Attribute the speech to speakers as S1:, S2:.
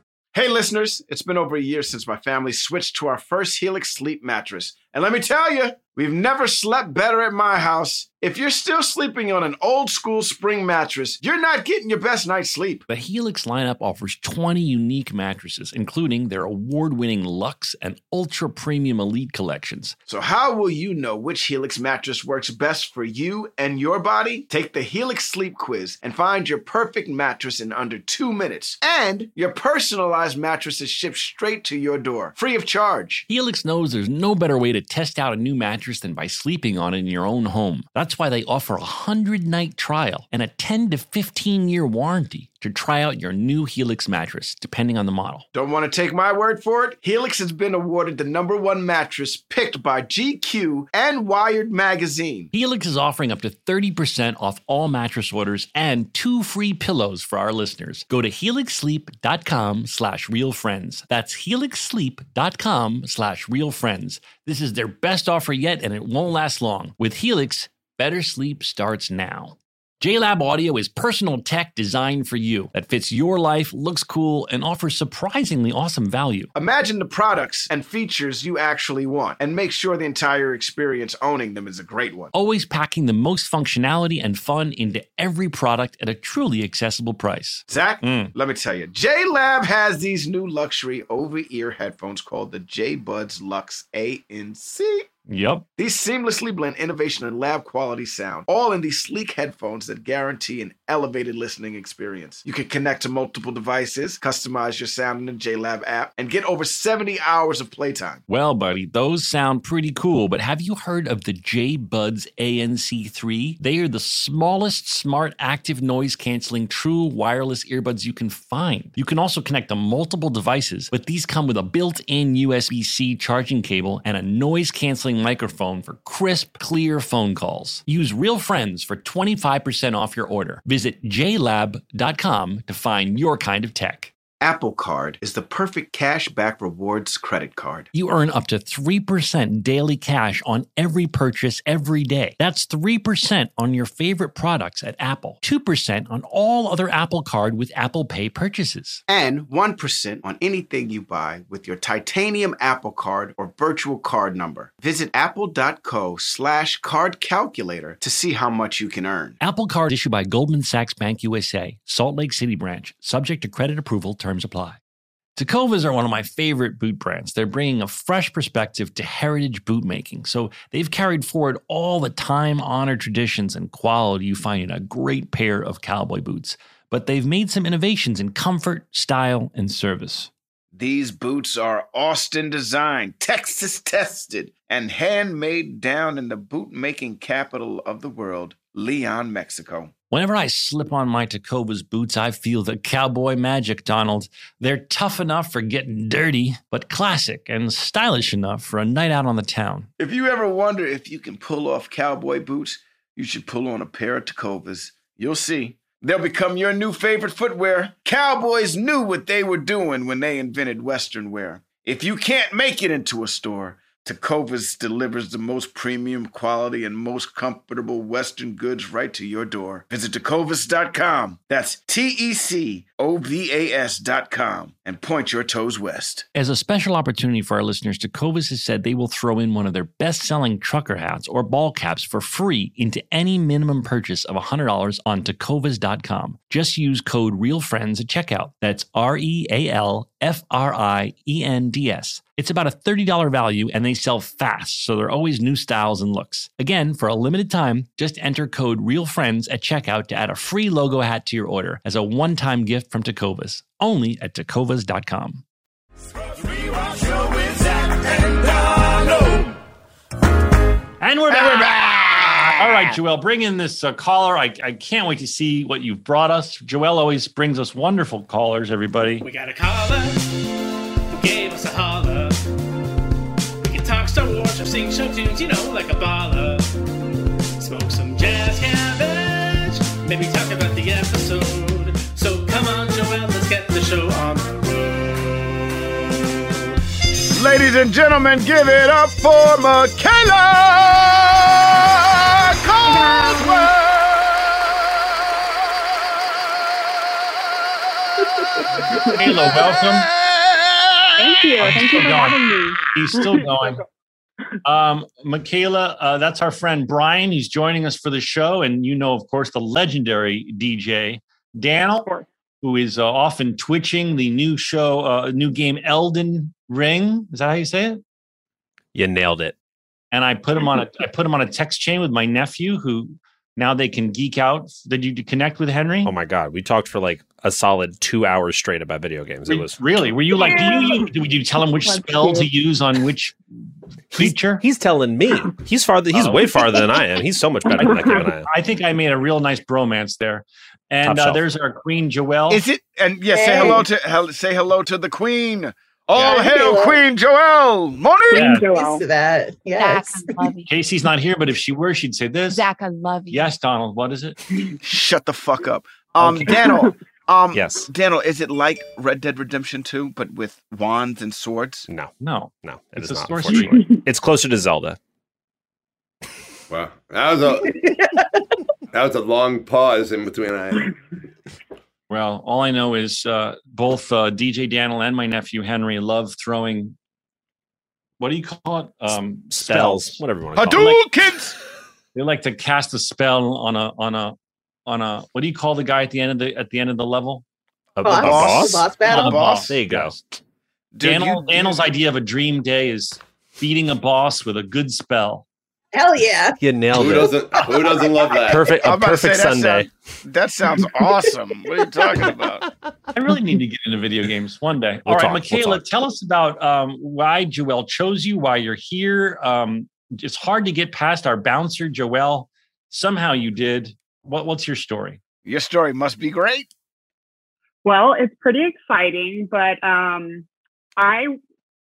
S1: Hey, listeners, it's been over a year since my family switched to our first Helix sleep mattress. And let me tell you, we've never slept better at my house. If you're still sleeping on an old school spring mattress, you're not getting your best night's sleep.
S2: The Helix lineup offers 20 unique mattresses, including their award winning Lux and Ultra Premium Elite collections.
S1: So, how will you know which Helix mattress works best for you and your body? Take the Helix Sleep Quiz and find your perfect mattress in under two minutes. And your personalized mattress is shipped straight to your door, free of charge.
S2: Helix knows there's no better way to test out a new mattress than by sleeping on it in your own home. That's why they offer a 100 night trial and a 10 to 15 year warranty to try out your new Helix mattress, depending on the model.
S1: Don't want to take my word for it? Helix has been awarded the number one mattress picked by GQ and Wired Magazine.
S2: Helix is offering up to 30% off all mattress orders and two free pillows for our listeners. Go to helixsleep.com slash realfriends. That's helixsleep.com slash realfriends. This is their best offer yet, and it won't last long. With Helix, better sleep starts now. JLab Audio is personal tech designed for you that fits your life, looks cool, and offers surprisingly awesome value.
S1: Imagine the products and features you actually want and make sure the entire experience owning them is a great one.
S2: Always packing the most functionality and fun into every product at a truly accessible price.
S1: Zach,
S2: Mm.
S1: let me tell you, J Lab has these new luxury over ear headphones called the J Buds Lux ANC.
S2: Yep.
S1: These seamlessly blend innovation and lab quality sound, all in these sleek headphones that guarantee an elevated listening experience. You can connect to multiple devices, customize your sound in the JLab app, and get over 70 hours of playtime.
S2: Well, buddy, those sound pretty cool, but have you heard of the J Buds ANC3? They are the smallest smart active noise canceling true wireless earbuds you can find. You can also connect to multiple devices, but these come with a built in USB C charging cable and a noise canceling microphone for crisp, clear phone calls. Use Real Friends for 25% off your order. Visit jlab.com to find your kind of tech.
S1: Apple Card is the perfect cash back rewards credit card.
S2: You earn up to 3% daily cash on every purchase every day. That's 3% on your favorite products at Apple, 2% on all other Apple Card with Apple Pay purchases.
S1: and 1% on anything you buy with your titanium Apple Card or virtual card number. Visit apple.co slash card calculator to see how much you can earn.
S2: Apple Card issued by Goldman Sachs Bank USA, Salt Lake City branch, subject to credit approval, terms apply. Tecovas are one of my favorite boot brands. They're bringing a fresh perspective to heritage boot making. So they've carried forward all the time honored traditions and quality you find in a great pair of cowboy boots. But they've made some innovations in comfort, style, and service.
S1: These boots are Austin designed, Texas tested, and handmade down in the boot making capital of the world, Leon, Mexico.
S2: Whenever I slip on my Tecovas boots, I feel the cowboy magic, Donald. They're tough enough for getting dirty, but classic and stylish enough for a night out on the town.
S1: If you ever wonder if you can pull off cowboy boots, you should pull on a pair of Tecovas. You'll see. They'll become your new favorite footwear. Cowboys knew what they were doing when they invented Western wear. If you can't make it into a store, Tecovas delivers the most premium quality and most comfortable Western goods right to your door. Visit tecovas.com. That's T E C O V A S.com and point your toes west.
S2: As a special opportunity for our listeners, Tecovas has said they will throw in one of their best selling trucker hats or ball caps for free into any minimum purchase of $100 on tecovas.com. Just use code REALFRIENDS at checkout. That's R E A L F R I E N D S. It's about a $30 value and they sell fast, so there are always new styles and looks. Again, for a limited time, just enter code REALFRIENDS at checkout to add a free logo hat to your order as a one time gift from Tecovas, only at tecovas.com.
S3: Rewatch show with Zach and Donald.
S2: And we're back. All right, Joel, bring in this uh, caller. I, I can't wait to see what you've brought us. Joel always brings us wonderful callers, everybody.
S4: We got a caller who gave us a holler. We can talk Star Wars or sing show tunes, you know, like a baller. Smoke some jazz cabbage, maybe talk about the episode. So come on, Joel, let's get the show on the road.
S1: ladies and gentlemen, give it up for Michaela
S2: Michaela, welcome.
S5: Thank you.
S2: Oh, he's
S5: Thank
S2: still
S5: you for
S2: going.
S5: having me.
S2: He's still going. Um, Michaela, uh, that's our friend Brian. He's joining us for the show, and you know, of course, the legendary DJ Daniel, who is uh, often twitching the new show, uh, new game Elden Ring. Is that how you say it?
S6: You nailed it.
S2: And I put him on a I put him on a text chain with my nephew, who now they can geek out. Did you connect with Henry?
S6: Oh my god, we talked for like a solid two hours straight about video games. It was
S2: really. Were you like? Do you, you would you tell him which spell to use on which feature?
S6: He's telling me. He's farther. He's
S2: Oh.
S6: way farther than I am. He's so much better than that than I am.
S2: I think I made a real nice bromance there. And uh, there's our Queen Joelle.
S1: Is it? And yeah, say hello to say hello to the Queen. All
S2: Yeah.
S1: hail Queen Joelle. Morning.
S2: Yeah.
S7: Used to that. Yes.
S8: Zach, I love you.
S2: Casey's not here, but if she were, she'd say this.
S8: Zach, I love you.
S2: Yes, Donald. What is it?
S1: Shut the fuck up. Um,
S2: Okay.
S1: Daniel. Um,
S6: Yes.
S1: Daniel, is it like Red Dead Redemption 2, but with wands and swords?
S6: No,
S2: No.
S6: no, it
S2: It's
S6: is
S2: a
S6: not.
S2: sorcery.
S6: unfortunately. It's closer to Zelda.
S9: Wow, that was a that was a long pause in between. I
S2: Well, all I know is uh, both uh, DJ Daniel and my nephew Henry love throwing. What do you call it? Um,
S6: Spells, whatever you want to call it.
S2: Like- they like to cast a spell on a on a on a. What do you call the guy at the end of the at the end of the level?
S6: A, a
S7: Boss.
S6: boss?
S7: Boss battle.
S2: On a
S1: boss?
S6: There you go.
S2: Yes.
S1: Dude,
S2: Daniel,
S1: you-
S2: Daniel's idea of a dream day is beating a boss with a good spell.
S7: Hell yeah.
S6: You nailed
S9: who
S6: it.
S9: doesn't who doesn't love that?
S6: Perfect. A
S1: about to say
S6: perfect
S1: that
S6: Sunday.
S1: sounds- That sounds awesome. What are you talking about?
S2: I really need to get into video games one day.
S6: We'll
S2: All right,
S6: talk, we'll
S2: Michaela, tell us about um, why Joelle chose you, why you're here. Um, it's hard to get past our bouncer, Joelle. Somehow you did. What, what's your story?
S1: Your story must be great.
S5: Well, it's pretty exciting, but um, I